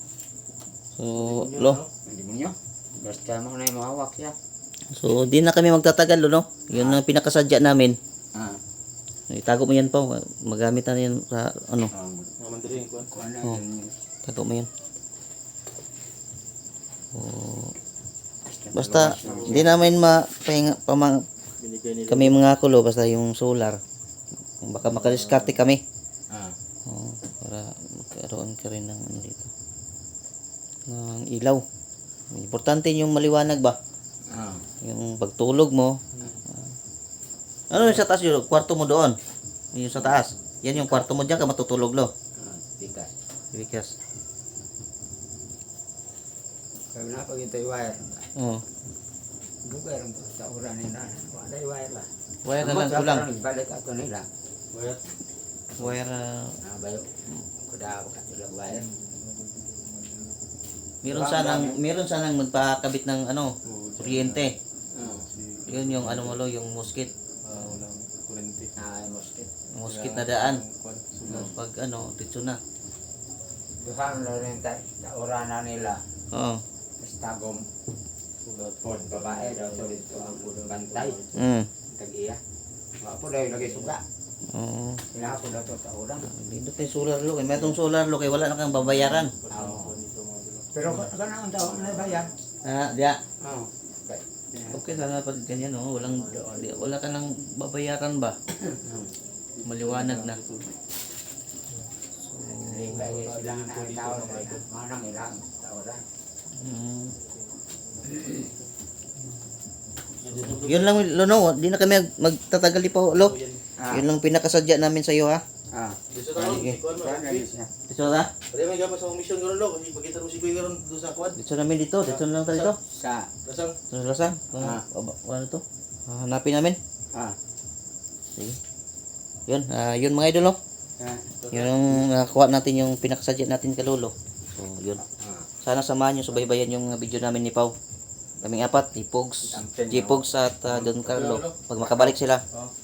So, lo. ano? hindi mo nyo. Basta mo na yung mahawak siya. So, di na kami magtatagal, no? Yun ang pinakasadya namin. Ah. Itago mo yan pa. Magamit na yan sa, ano, Naman kuan. kuha na Oh. tago mo yan. Oh, Basta, di namin mapahinga, pamang, kami mga kulo, basta yung solar. Baka makadiskarte kami. Ah. Oo, para magkaroon ka rin ng ano dito. Ng ilaw. Importante yung maliwanag ba? Ah. Yung pagtulog mo. Ah. ano yung sa taas yung kwarto mo doon? Yung sa taas. Yan yung kwarto mo dyan ka matutulog lo. Ah. Tikas. Bikas. Kaya na pag ito wire. Oo. Bugar ang sa uran nila. Wala yung wire ba? Wire na lang kulang. Balik ako nila. Wire ah, Ah, bayo. Kuda ako katulog wire. Meron sanang meron sanang magpakabit ng ano, kuryente. Ah. Yun yung ano mo lo, yung musket. Ah, walang kurente. Ah, mosquito. Yung musket na daan. Pag ano, ditso na. Duhan na rin tayo. Sa uran na nila. Oo. Estagom. Sulat. Ford babae daw so dito ang bantay. Mm. Tag-iya. Mga po dahil lagi suga. Oo. Hinapo daw to sa uran. Dito tayo solar lo. Kay may itong solar lo kay wala na kang babayaran. Oo. Pero kana ang tao na bayan. Ah, diya. Oo. Okay sana pag ganyan no, walang di- wala ka nang babayaran ba? maliwanag na. Ilang na tao na manang ilang tao na. Mm. Yun lang, Lono. Di na kami mag- magtatagal di pa, Lo. Ah, Yun lang pinakasadya namin sa iyo, ha? Ah. Dito tayo, Sige. ikuan mo. Kuan na Dito. Dito na? may gapas sa mission gano'n lo. Kasi pagkita mo si Kuya gano'n doon sa kuan. Dito namin dito. Dito na lang tayo dito. Sa Lasang. Dito sa lasang. Ah. ano to? Ah, hanapin namin. ah. Sige. Yun, ah, yun mga idol, oh. ah, Yung nakuha natin yung pinakasadya natin kay Lolo. So, yun. ah. Sana samahan nyo, subaybayan yung mga video namin ni Pau. Kaming apat, ni Pogs, Tampen, J Pogs at ah, Don Carlo. Pag makabalik sila, Oh.